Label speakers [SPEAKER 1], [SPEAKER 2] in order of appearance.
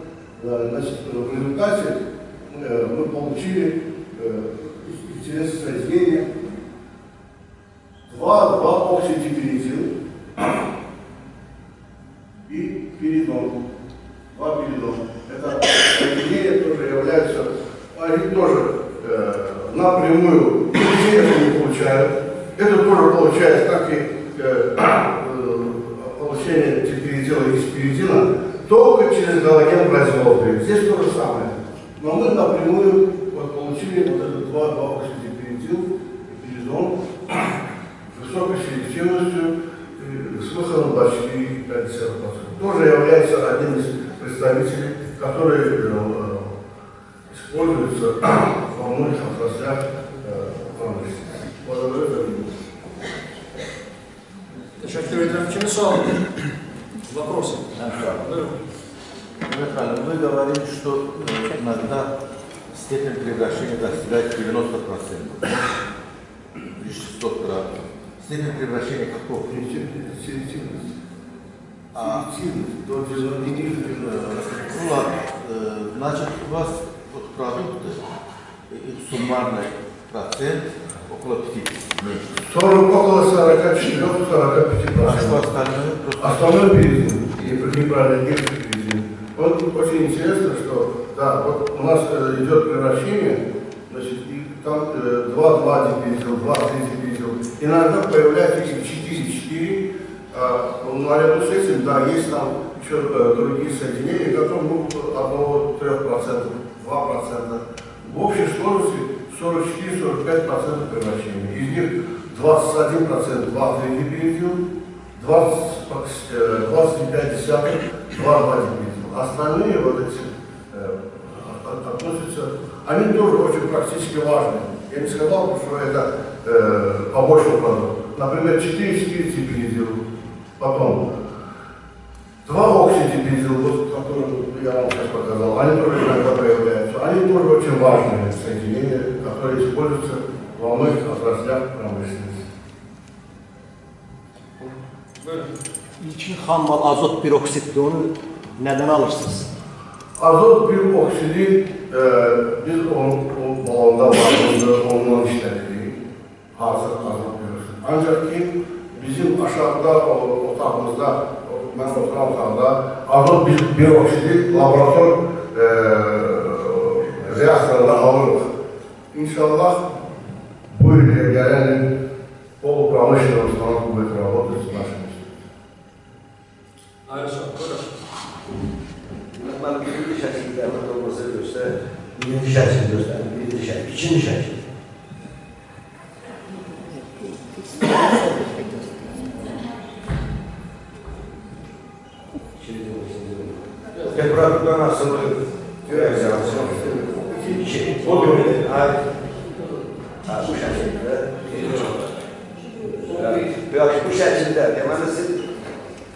[SPEAKER 1] Э, значит, в результате э, мы получили э, интересное соединение 2, 2 оксидиперидин и перидон. Два перидона. Это соединения тоже являются, они тоже э, напрямую это не получают. Это тоже получается, как и э, э, получение теперидила и спиридина, только через производства. Здесь то же самое. Но мы напрямую вот, получили вот этот 2, 2 оксидиперидил и перидон с высокой селективностью, с выходом почти 50%. Тоже является одним из представителей, который э, используется во многих отраслях э, промышленности. Вот это
[SPEAKER 2] Teşekkür ederim. Kimi sordu? Вопросы? Buyurun.
[SPEAKER 3] Михаил, вы говорили, что э, иногда степень превращения достигает 90%. При 600 градусов. Степень превращения какого?
[SPEAKER 1] селективность.
[SPEAKER 3] А,
[SPEAKER 1] Селективность до 90
[SPEAKER 3] Ну ладно, э, значит, у вас вот продукты, их суммарный процент около 50. меньше.
[SPEAKER 1] 40, около 44-45
[SPEAKER 3] А что остальное? Просто
[SPEAKER 1] Основной перезин, и неправильно перезин. Вот очень интересно, что да, вот у нас э, идет превращение, значит, и там э, 2-2 дипизил, 2-3 дипизил. Иногда появляется и 4-4, а, ну, наряду с этим, да, есть там еще э, другие соединения, которые могут одного 3%, 2%. В общей сложности 44-45% превращения. Из них 21% 2-3 дипизил, 20, э, 25 десятых, 2 дипизил. Остальные вот эти э, от- относятся, они тоже очень практически важны. Я не сказал, что это э, побочный продукт. Например, 4 дипизил, потом 2 оксидипизил, вот, которые я вам сейчас показал, они тоже иногда появляются. Они тоже очень важные соединения, которые используются во многих отраслях промышленности.
[SPEAKER 4] İlkin xam mal azot peroksiddir. Onu Nədən alırsınız?
[SPEAKER 1] Azot bir oksidi e, biz o, o balonda vardı, ondan işlədirik. Hazır azot görürsün. Ancaq ki, bizim aşağıda o, otağımızda, mən oturan otağımda azot bir, bir oksidi laborator e, reaksiyonda alırıq. İnşallah bu ilgə gələn o
[SPEAKER 2] qamış
[SPEAKER 5] yolundan bu etrafı düzmə. biri dışarısını gösterdi, biri dışarı, için dışarı. Tekuratlıktan aslında görev yapmışsın. İki şey, o bölümde hariç. Ha, bu şekilde. Veya bu şekilde demenizin